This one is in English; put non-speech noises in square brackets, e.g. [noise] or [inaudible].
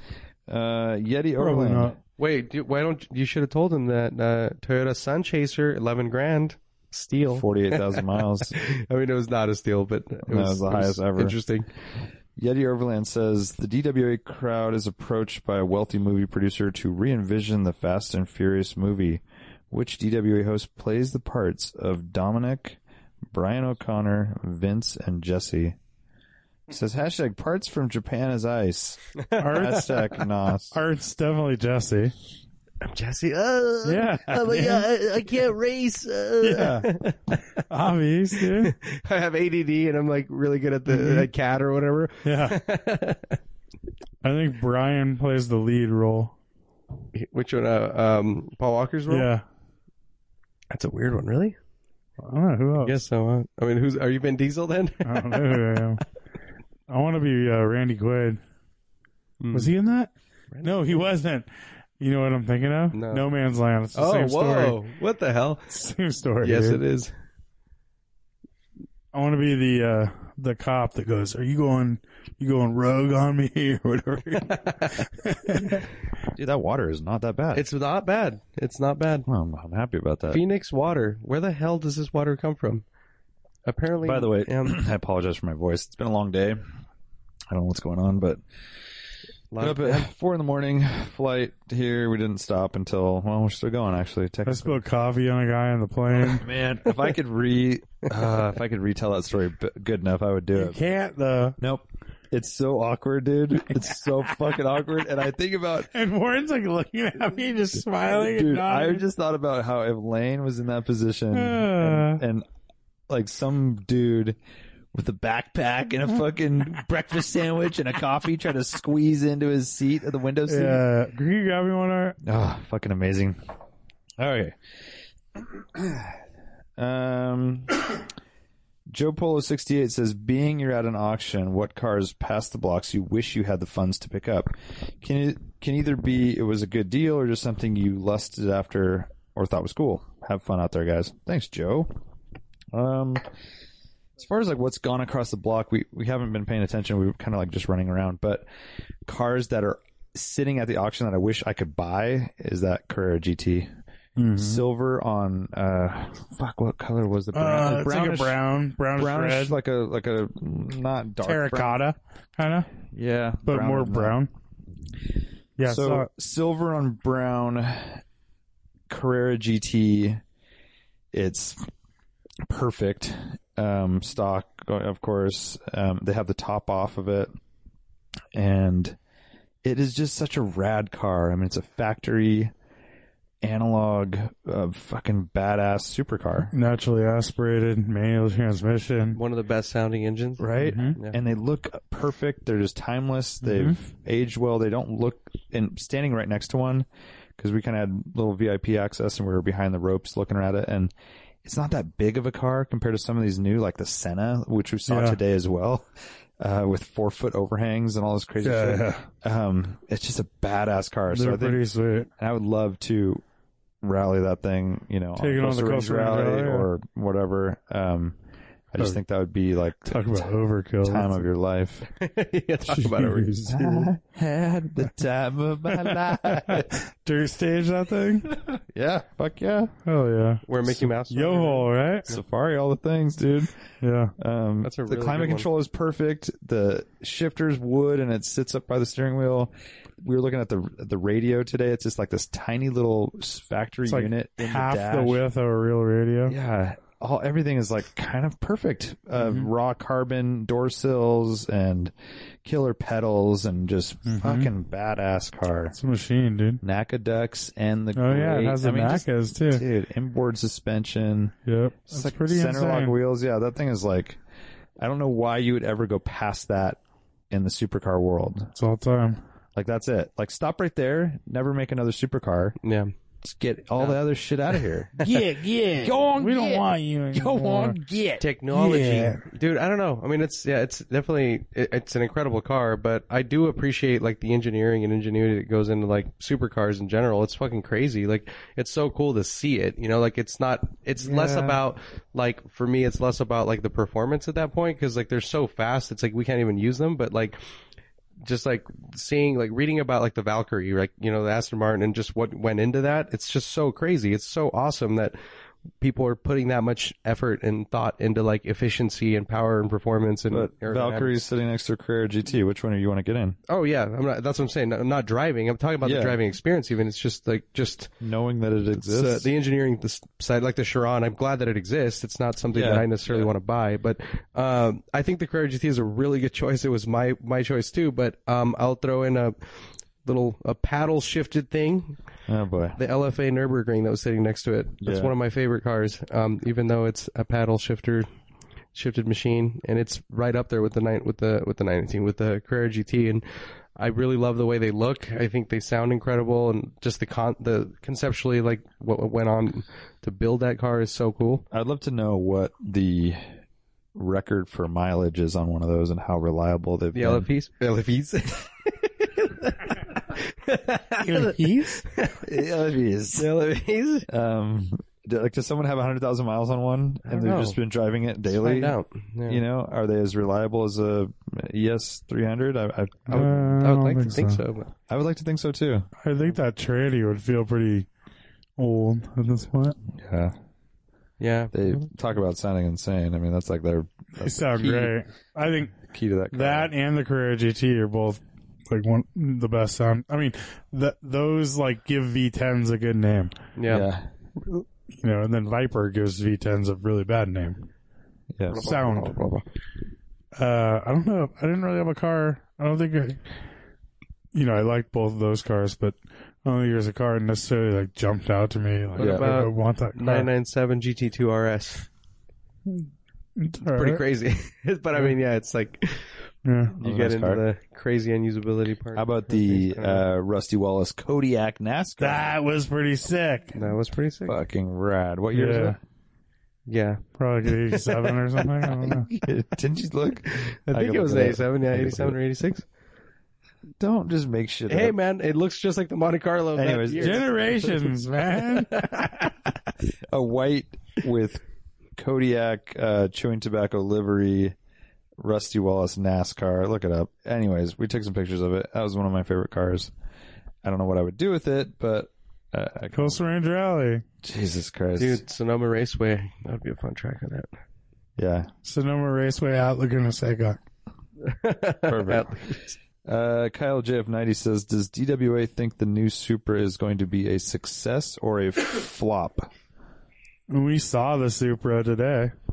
Uh, Yeti Probably Overland. not. Wait, do, why don't you should have told him that uh, Toyota Sun Chaser, eleven grand, steal. 48,000 [laughs] miles. [laughs] I mean, it was not a steal, but it No, it was the highest ever. Interesting. Yeti Overland says the DWA crowd is approached by a wealthy movie producer to re envision the Fast and Furious movie. Which DWA host plays the parts of Dominic, Brian O'Connor, Vince, and Jesse? It says hashtag parts from Japan is ice. Art's, Hashtag nos. Art's definitely Jesse. I'm Jesse. Oh, [laughs] Yeah. Oh my god, I, I can't race. Uh. Yeah. Obvious, dude. [laughs] I have ADD and I'm like really good at the Mm-hmm. at cat [laughs] or whatever. Yeah. I think Brian plays the lead role. Which one? Uh, um, Paul Walker's role. Yeah. that's a weird one, really. I don't know who else. Yes, so uh, I mean, who's are you Vin Diesel then? I don't know who I am. I want to be uh, Randy Quaid. [laughs] Mm. Was he in that? No, he wasn't. You know what I'm thinking of? No. Man's Land. It's the oh, same whoa! story. What the hell? [laughs] Same story. yes, dude. it is. [laughs] I want to be the uh, the cop that goes, "Are you going? You going rogue on me [laughs] or whatever?" Dude, that water is not that bad. It's not bad. It's not bad. Well, I'm, I'm happy about that. Phoenix water. Where the hell does this water come from? Apparently, By the way, [laughs] um, [clears throat] I apologize for my voice. It's been a long day. I don't know what's going on, but lot of- Got up at four in the morning. Flight here. We didn't stop until well, we're still going actually. I Technically, spilled coffee on a guy on the [laughs] plane. man, if I could re, uh, if I could retell that story b- good enough, I would do You it. can't though. Nope, it's so awkward, dude. It's so fucking awkward. And I think about, And Warren's like looking at me, just smiling. and dude, I nodding. just thought about how if Lane was in that position and, and like some dude with a backpack and a fucking breakfast sandwich and a coffee trying to squeeze into his seat of the window seat. Yeah. Can you grab me one? Art? Oh, fucking amazing. Okay. [clears throat] Um, Joe Polo 68 says, being you're at an auction, what cars pass the blocks you wish you had the funds to pick up? Can it can either be it was a good deal or just something you lusted after or thought was cool? Have fun out there, guys. Thanks, Joe. Um, as far as like what's gone across the block, we, we haven't been paying attention. We were kind of like just running around, but cars that are sitting at the auction that I wish I could buy is that Carrera GT Mm-hmm. silver on uh fuck what color was the brown Uh, it's like a brownish brown, brownish, brownish red, like a like a not dark brown. terracotta, kind of, yeah but more than that. brown. Yeah. so So, silver on brown Carrera GT it's perfect um stock of course um they have the top off of it and it is just such a rad car I mean it's a factory analog uh, fucking badass supercar naturally aspirated manual transmission. One of the best sounding engines. right? Mhm. Yeah. And they look perfect. They're just timeless. Mm-hmm. They've aged well. They don't look and standing right next to one because we kind of had little VIP access and we were behind the ropes looking at it. And it's not that big of a car compared to some of these new, like the Senna, which we saw Yeah. today as well, [laughs] uh, with four foot overhangs and all this crazy Yeah, yeah. shit. Um, it's just a badass car. They're so I think pretty sweet. and I would love to rally that thing, you know, Take it on the Range Coastal Range Rally, yeah. or whatever. Um, I just Oh. think that would be like the Talk about overkill. time of your life. [laughs] yeah, talk about [laughs] it. [laughs] Jeez, dude. had the time of my [laughs] life. [laughs] Dirt stage that [laughs] thing? yeah, fuck yeah. Hell yeah. Where Mickey Mouse. was. Yo-ho, right? Safari, all the things, dude. Yeah. Um, That's a the really climate good one. control is perfect. The shifter's wood and it sits up by the steering wheel. We were looking at the the radio today. It's just like this tiny little factory It's like unit in half the, dash. the width of a real radio. Yeah, all everything is like kind of perfect. Uh, Raw carbon door sills and killer pedals and just fucking badass car. It's a machine, dude. NACA ducks and the Oh yeah, it great- has the I mean, just- NACAs too. dude inboard suspension. Yep, It's it's like pretty center lock insane. wheels. Yeah, that thing is like, I don't know why you would ever go past that in the supercar world. It's all [laughs] time. Like that's it. Like stop right there. Never make another supercar. Yeah. Just get all the other shit out of here. Yeah, yeah. [laughs] go on, We don't get. want you anymore. get. technology Yeah. dude i don't know i mean it's yeah it's definitely it, it's an incredible car but i do appreciate like the engineering and ingenuity that goes into like supercars in general it's fucking crazy like it's so cool to see it you know like it's not it's less Yeah. about like for me it's less about like the performance at that point because like they're so fast it's like we can't even use them but like just like seeing like reading about like the Valkyrie, like you know the Aston Martin, and just what went into that. It's just so crazy. It's so awesome that people are putting that much effort and thought into like efficiency and power and performance and [laughs] But aerodynamics. Valkyrie's sitting next to a Carrera GT. Which one do you want to get in? Oh yeah, I'm not, that's what I'm saying. I'm not driving. I'm talking about Yeah. the driving experience. Even it's just like just Knowing that it it's, uh, exists. the engineering this side, like the Chiron, I'm glad that it exists. It's not something Yeah. that I necessarily want to buy, but um, I think the Carrera GT is a really good choice. It was my my choice too, but um, I'll throw in a little a paddle shifted thing, oh boy. the LFA Nurburgring that was sitting next to it. That's Yeah. one of my favorite cars, um, even though it's a paddle shifter shifted machine, and it's right up there with the nine with the with the 918 with the Carrera GT and. I really love the way they look. I think they sound incredible, and just the con the conceptually like what what went on to build that car is so cool. I'd love to know what the record for mileage is on one of those and how reliable they've The been. LFPs, [laughs] LFPs, LFPs. [laughs] LFPs. Um, do- like, does someone have 100,000 miles on one don't and they've know. just been driving it daily? Find out. Yeah. You know, are they as reliable as a E ES 300? I, I, I, would, Uh, I would don't like to think so. but I would like to think so too. I think that tranny would feel pretty old at this point. Yeah. yeah, They talk about sounding insane. I mean, that's like their They sound key. great. I think key to that. car. that and the Carrera GT are both like one the best sound. I mean, th those like give V10s a good name, yeah, Yeah. you know, and then Viper gives V10s a really bad name. Yeah. Sound. Uh, I don't know. I didn't really have a car. I don't think I, you know, I liked both of those cars, but I don't think there's a car that necessarily like jumped out to me. Like, What I- I about want that car. 997 GT2 RS. It's pretty alright. crazy. [laughs] but I mean, yeah, it's [laughs] like Yeah. you Oh, get nice into car. the crazy unusability part. How [laughs] about the uh, Rusty Wallace Kodiak NASCAR? That was pretty sick. that was pretty sick. Fucking rad. What year Yeah. Yeah, Probably like 87 or something. I don't know. is that? [laughs] Didn't you look? I think can it was look it up. eighty-seven. Yeah, I can look eighty-seven it or eighty-six. Don't just make shit Hey, up. man, it looks just like the Monte Carlo. of that Anyways, year. [laughs] Generations, man. A white with Kodiak uh, chewing tobacco livery, Rusty Wallace NASCAR. Look it up. Anyways, we took some pictures of it. That was one of my favorite cars. I don't know what I would do with it, but uh, I- Coastal Ranger Alley, Jesus Christ, dude, Sonoma Raceway. That would be a fun track of that. yeah, Sonoma Raceway out Laguna Seca. [laughs] Perfect. Uh, Kyle JF90 says, "Does DWA think the new Supra is going to be a success or a [coughs] flop?" We saw the Supra today,